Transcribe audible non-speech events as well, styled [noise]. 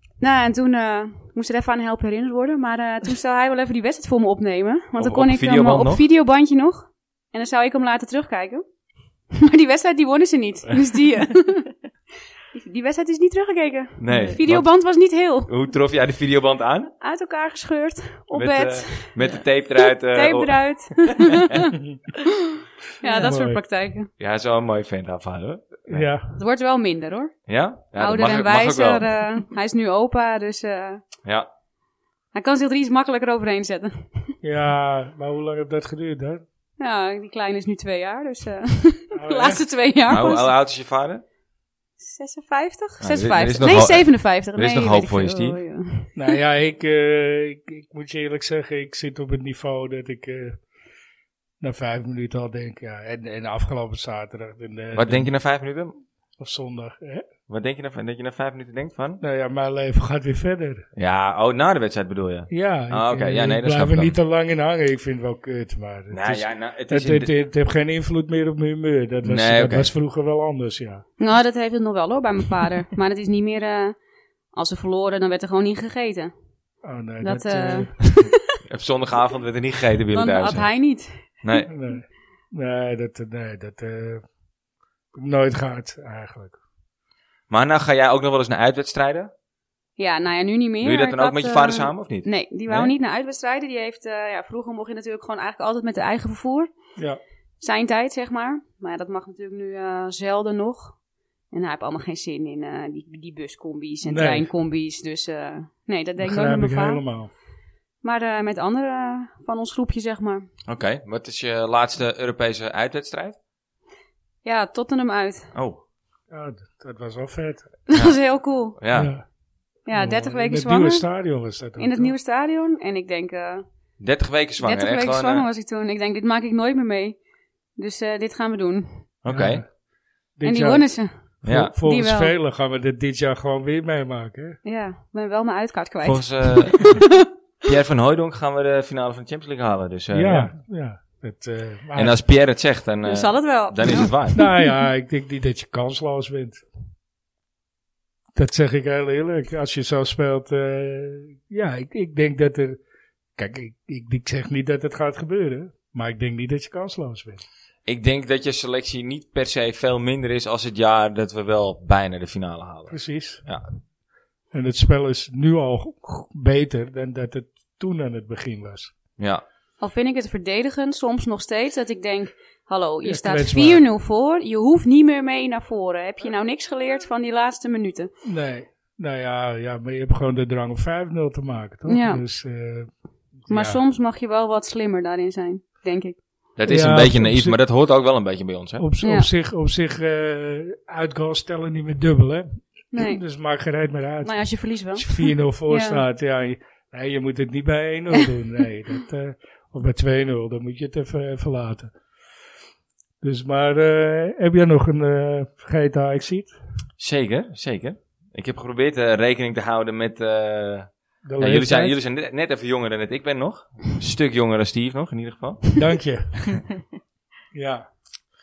Nou, en toen eh, moest er even aan helpen herinnerd worden. Maar eh, toen zou hij wel even die wedstrijd voor me opnemen. Want dan Op- kon op ik hem videoband eh, op nog? videobandje nog. En dan zou ik hem laten terugkijken. [laughs] Maar die wedstrijd, die wonnen ze [laughs] niet. Dus die, eh, [laughs] die, die wedstrijd is niet teruggekeken. Nee. Nee. want Videoband was niet heel. Hoe trof jij de videoband aan? Uit elkaar gescheurd. Op met, bed. eh, met de tape eruit. eh, oh. tape op- eruit. [laughs] [laughs] ja, dat soort Mooi. praktijken. Ja, zo'n mooi vent haar vader. hoor. Nee. Ja. Het wordt wel minder hoor. Ja? ja Ouder ik- en ook wijzer. wel. [laughs] eh, hij is nu opa, dus eh, Ja. hij kan zich er iets makkelijker overheen zetten. ja, maar hoe lang heeft dat geduurd [laughs] dan? Nou, die kleine is nu twee jaar, dus eh, Nou, de [laughs] laatste twee jaar Maar hoe, was Nou, hoe oud is je vader? 56? Ah, er is- er is 56. nog nee, hoop- 57. er is nee, nog weet hoop ik voor je, veel. Steve. Oh, ja. echt. Nou ja, ik, eh, ik, ik moet je eerlijk zeggen, ik zit op het niveau dat ik eh, na vijf minuten al denk, ja, en, en afgelopen zaterdag en, eh, Wat denk je na vijf minuten? of zondag. Hè? Wat denk je na, dat je na vijf minuten denkt van? Nou ja, mijn leven gaat weer verder. Ja, oh, na de wedstrijd bedoel je? Ja, Ah, ik, oké. eh, Ja, nee, ik dat snap ik blijf er ook. niet te lang in hangen. Ik vind het wel kut, maar het, Nou is- ja, nou, het het, is het, in de- het heeft geen invloed meer op mijn humeur. Dat was, Nee, dat oké. was vroeger wel anders, ja. Nou, dat heeft het nog wel hoor, bij mijn vader. maar het is niet meer... eh, als ze verloren, dan werd er gewoon niet gegeten. Oh, nee, Dat, dat, eh, eh, Op zondagavond werd er niet gegeten bij jullie Dan thuis. had hè? hij niet. Nee. Nee, nee dat, nee, dat eh, heb ik nooit gehad eigenlijk. Maar nou ga jij ook nog wel eens naar uitwedstrijden? Ja, nou ja, nu niet meer. Doe je dat Ik dan ook had, met je eh, vader samen of niet? Nee, die wou Nee? niet naar uitwedstrijden. Die heeft, eh, ja, vroeger mocht je natuurlijk gewoon eigenlijk altijd met de eigen vervoer. Ja, Zijn tijd, zeg maar. Maar ja, dat mag natuurlijk nu eh, zelden nog. En hij heeft allemaal geen zin in eh, die, die buscombi's en Nee. treincombi's. Dus eh, nee, dat denk ik nooit begrijp ik met mijn vader. helemaal. Maar eh, met anderen van ons groepje, zeg maar. Oké, wat is je laatste Europese uitwedstrijd? Ja, Tottenham uit. [laughs] Oh, Ja, dat, dat was wel vet. Dat was heel cool. ja. Ja, 30 Oh, In weken het nieuwe zwanger. stadion was dat ook, In het toch? nieuwe stadion. En ik denk, eh 30 weken zwanger. 30 hè? weken Gewoon, eh, zwanger was ik toen. Ik denk, dit maak ik nooit meer mee. Dus eh, dit gaan we doen. Oké, Ja. Dit En die jaar- wonnen ze. vol- ja. volgens Die wel. velen gaan we dit dit jaar gewoon weer meemaken. hè? Ja, ik ben wel mijn uitkaart kwijt. Volgens eh, Pierre van Hooijdonk gaan we de finale van de Champions League halen. Dus, eh, ja, ja. ja. Het, eh, maar- En als Pierre het zegt, dan, eh, Dus zal het wel. dan is het waar. Nou ja, ik denk niet dat je kansloos bent. Dat zeg ik heel eerlijk. Als je zo speelt, eh, ja, ik, ik denk dat er... Kijk, ik, ik, ik zeg niet dat het gaat gebeuren, maar ik denk niet dat je kansloos bent. Ik denk dat je selectie niet per se veel minder is als het jaar dat we wel bijna de finale halen. Precies. Ja. En het spel is nu al g- beter dan dat het toen aan het begin was. Ja, Al vind ik het verdedigend soms nog steeds dat ik denk... Hallo, je Ja, staat kwetsbaar. 4-0 voor. Je hoeft niet meer mee naar voren. Heb je nou niks geleerd van die laatste minuten? Nee, nou ja, ja maar je hebt gewoon de drang om 5-0 te maken, toch? Ja. Dus, eh, Maar ja. soms mag je wel wat slimmer daarin zijn, denk ik. dat is Ja, een beetje op naïef, zich- maar dat hoort ook wel een beetje bij ons. Hè? Op, z- Ja. op zich, op zich eh, uitgoals stellen niet meer dubbel, hè? Nee. Dus maak geen reet meer uit. Nou ja, als je verliest wel. Als je [laughs] 4-0 voor Ja. staat, ja, je, nee, je moet het niet bij 1-0 [laughs] doen. Nee, dat, eh, of bij 2-0, dan moet je het even, even laten. Dus, maar eh, heb jij nog een eh vergeten Ajaxiet? Zeker, zeker. Ik heb geprobeerd eh, rekening te houden met... eh, De Ja, jullie zijn, leeftijd? jullie zijn net, net even jonger dan het. Ik ben nog. Een stuk jonger dan Steve nog, in ieder geval. Dank [laughs] je. ja.